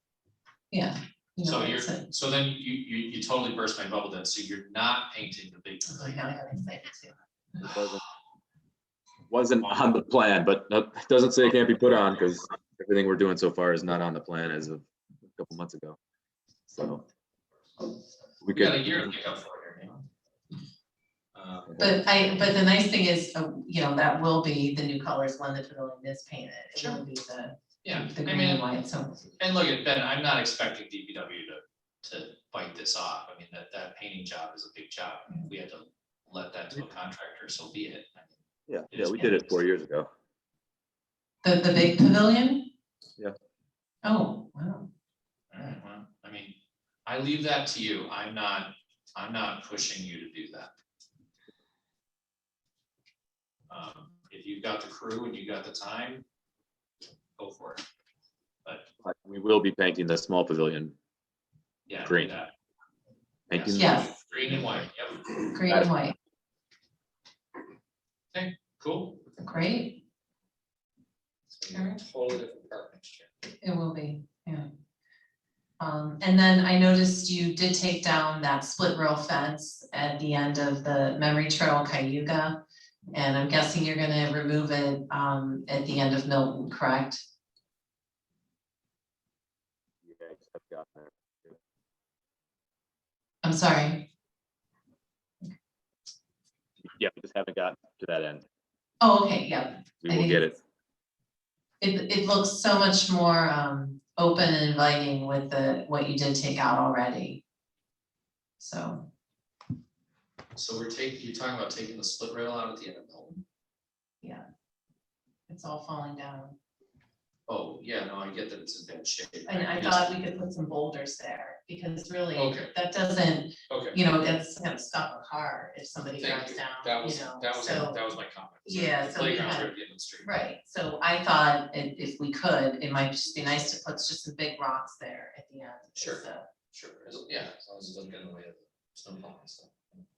Yeah. you know, So you're, it's a- so then you, you, you totally burst my bubble then, so you're not painting the big I pavilion. know, I'm excited too. It wasn't- Wasn't on the plan, but no- it doesn't say it can't be put on because everything we're doing so far is not on the plan as of a couple months ago. So. We We got a year to could, make up for it here, man. Um, But I, but the nice thing is, uh, you know, that will be the new colors when the pavilion is painted. It will be the, Yeah, the I green and mean, white, so. and look at Ben, I'm not expecting DPW to, to bite this off. I mean, that, that painting job is a big job. I mean, If we had to let that to a contractor, so be it. I mean, yeah, yeah, we did it four years ago. The, the big pavilion? Yeah. Oh, wow. Alright, well, I mean, I leave that to you. I'm not, I'm not pushing you to do that. Um, if you've got the crew and you've got the time, go for it. But We will be painting the small pavilion. Yeah. do Green. that. Painting, Yeah. Yes. Green and white, yep, Green and white, cool. great. So you're a Totally different part next year. It will be, yeah. Um, and then I noticed you did take down that split rail fence at the end of the Memory Trail Cayuga. And I'm guessing you're gonna remove it, um, at the end of Milton, correct? yeah, I've got that. I'm sorry. Yeah, we just haven't gotten to that end. Oh, okay, yeah. We I will think get it. it's- It, it looks so much more, um, open and inviting with the, what you did take out already. So, So we're taking, you're talking about taking the split rail out at the end of Milton? it's all falling down. Oh, yeah, no, I get that it's in bad shape. And I just- thought we could put some boulders there, because really, Okay. that doesn't, Okay, you know, that's gonna stop a car if somebody thank drives you. down, That you was, know, that was, so- that was my comment. Yeah, so we Playgrounds had- are at the end of the street. Right, so I thought if, if we could, it might just be nice to put just some big rocks there at the end. uh, just Sure. to- Sure, as- yeah, as long as it doesn't get in the way of the snowplow and stuff.